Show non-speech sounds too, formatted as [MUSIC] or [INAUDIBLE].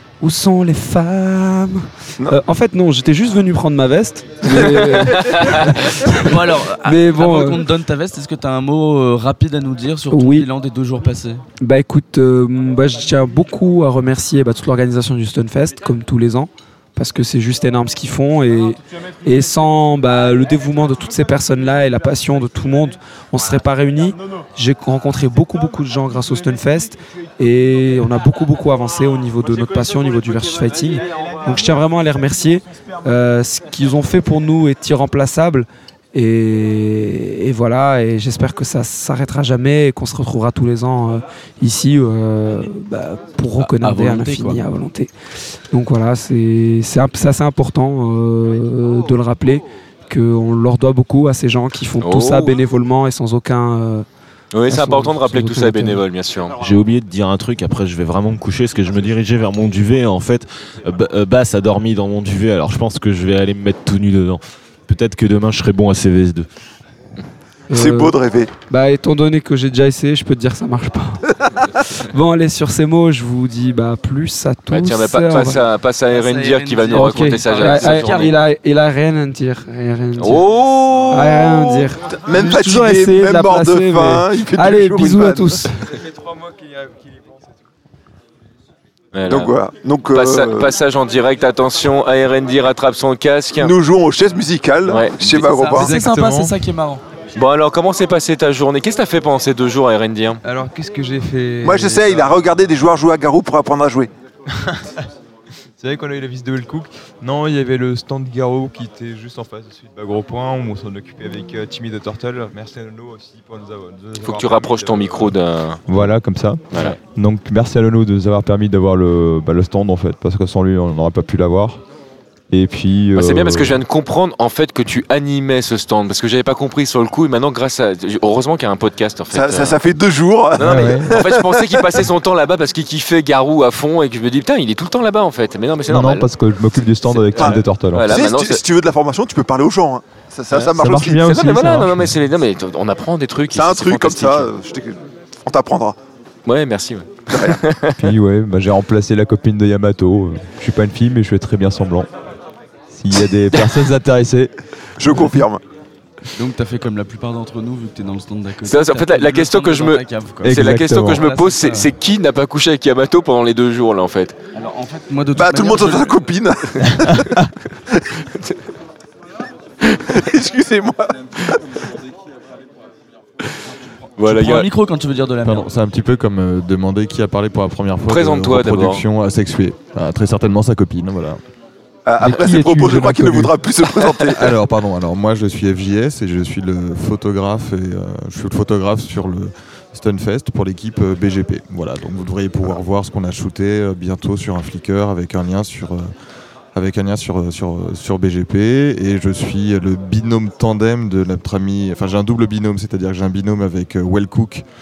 Où sont les femmes Non. Euh, En fait, non, j'étais juste venu prendre ma veste. Mais, [LAUGHS] Bon alors, [LAUGHS] a- Mais bon, avant euh, qu'on te donne ta veste, est-ce que t'as un mot euh, rapide à nous dire sur ton Oui. bilan des deux jours passés bah écoute, euh, bah, je tiens beaucoup à remercier bah, toute l'organisation du Stunfest, comme tous les ans, parce que c'est juste énorme ce qu'ils font. Et, et sans bah, le dévouement de toutes ces personnes-là et la passion de tout le monde, on ne serait pas réunis. J'ai rencontré beaucoup, beaucoup de gens grâce au Stunfest et on a beaucoup, beaucoup avancé au niveau de notre passion, au niveau du versus fighting. Donc je tiens vraiment à les remercier. Euh, ce qu'ils ont fait pour nous est irremplaçable. Et, et voilà, et j'espère que ça s'arrêtera jamais et qu'on se retrouvera tous les ans euh, ici euh, bah, pour reconnaître à, volonté, l'infini, quoi. à volonté. Donc voilà, c'est c'est un- c'est assez important euh, de le rappeler qu'on leur doit beaucoup à ces gens qui font Oh. tout ça bénévolement et sans aucun, euh, Oui, c'est Elles important sont- de rappeler sont que tout ça est autoritaires. bénévole, bien sûr. J'ai oublié de dire un truc, après je vais vraiment me coucher parce que je me dirigeais vers mon duvet et en fait, euh, B- euh, Bass a dormi dans mon duvet alors je pense que je vais aller me mettre tout nu dedans. Peut-être que demain je serai bon à CVS2. C'est Euh, beau de rêver. Bah, étant donné que j'ai déjà essayé, je peux te dire que ça marche [LAUGHS] pas. bon, allez, sur ces mots, je vous dis bah, plus à tous. Bah, tiens, bah, Euh, pa- on passe, va- à, passe à Passe à Erendir qui va Erendir. nous Ok. raconter sa, Ah, sa ah, journée. il, a, il a rien à dire. il a rien à dire. Oh Ah, rien à dire. Même J'ai toujours essayé fatigué, de même la mort placer, de faim. il fait Allez, toujours une bisous à vanne. [LAUGHS] tous. Voilà. Donc voilà. Donc, Passa- euh, Passage en direct, attention, Erendir rattrape son casque. nous jouons aux chaises musicales Ouais. chez C'est ça, Vagropa. mais C'est Exactement. sympa, c'est ça qui est marrant. Bon alors, comment s'est passée ta journée Qu'est-ce que t'as fait pendant ces deux jours, Erendir Alors, qu'est-ce que j'ai fait Moi, je sais, il a regardé des joueurs jouer à Garou pour apprendre à jouer. C'est vrai qu'on a eu la visite de Wellcook. Non, il y avait le stand Garo qui était juste en face de celui de Bagro Point. On s'en occupait avec euh, Timmy de Turtle. Merci à Lolo aussi pour nous avoir. Il faut que tu rapproches ton micro d'un... Voilà, comme ça. Voilà. Donc, merci à Lolo de nous avoir permis d'avoir le, bah, le stand en fait, parce que sans lui, on n'aurait pas pu l'avoir. Et puis. Bah, c'est bien euh, parce que je viens de comprendre en fait que tu animais ce stand parce que j'avais pas compris sur le coup et maintenant grâce à heureusement qu'il y a un podcast en fait. Ça, Euh, ça, ça fait deux jours. Non, non, mais Ah Ouais, en fait je pensais qu'il passait son temps là-bas parce qu'il kiffait Garou à fond et que je me dis putain il est tout le temps là-bas en fait mais non mais c'est Non, normal. non, parce que je m'occupe du stand C'est- avec Timmy Voilà. de Turtle. hein. Tu Voilà, sais, maintenant, si, tu, c'est- si tu veux de la formation, tu peux parler aux gens. hein. Ça, ça, ça Ça marche, marche aussi. bien. C'est- non, aussi, mais ça voilà, non, marche. non, mais c'est les- non, mais t- on apprend des trucs. C'est ici, un truc comme ça. fantastique. euh, je t'ai- On t'apprendra. Ouais merci. ouais. Puis ouais, bah, j'ai remplacé la copine de Yamato. Je suis pas une fille, mais je fais très bien semblant. S'il y a [LAUGHS] des personnes intéressées, Je confirme. Donc t'as fait comme la plupart d'entre nous vu que t'es dans le stand d'à côté. Ça, c'est- en T'as fait, la- fait la le question stand que je dans me- ta cave, quoi. C'est la question que je me Exactement. pose Là, c'est c'est ça. c'est qui n'a pas couché avec Yamato pendant les deux jours là en fait. Alors en fait moi de Bah, toute tout le monde manière, sur sa je- copine. Excusez-moi. Voilà Prends gars. le micro quand tu veux dire de la merde. Pardon, c'est un petit peu comme euh, demander qui a parlé pour la première fois. Présente-toi d'abord. Production asexuée. Ah, très certainement sa copine, voilà. Ah, Mais Après qui ces es-tu, propos, je jeune crois qu'il ne inconnu voudra plus se présenter. [LAUGHS] Alors, pardon, alors moi je suis FJS et je suis le photographe et euh, je suis le photographe sur le Stunfest pour l'équipe euh, BGP. Voilà, donc vous devriez pouvoir voir ce qu'on a shooté euh, bientôt sur un Flickr avec un lien sur. euh, avec un lien sur, euh, sur, euh, sur BGP et je suis euh, le binôme tandem de notre ami, enfin j'ai un double binôme, c'est-à-dire que j'ai un binôme avec euh, Wellcook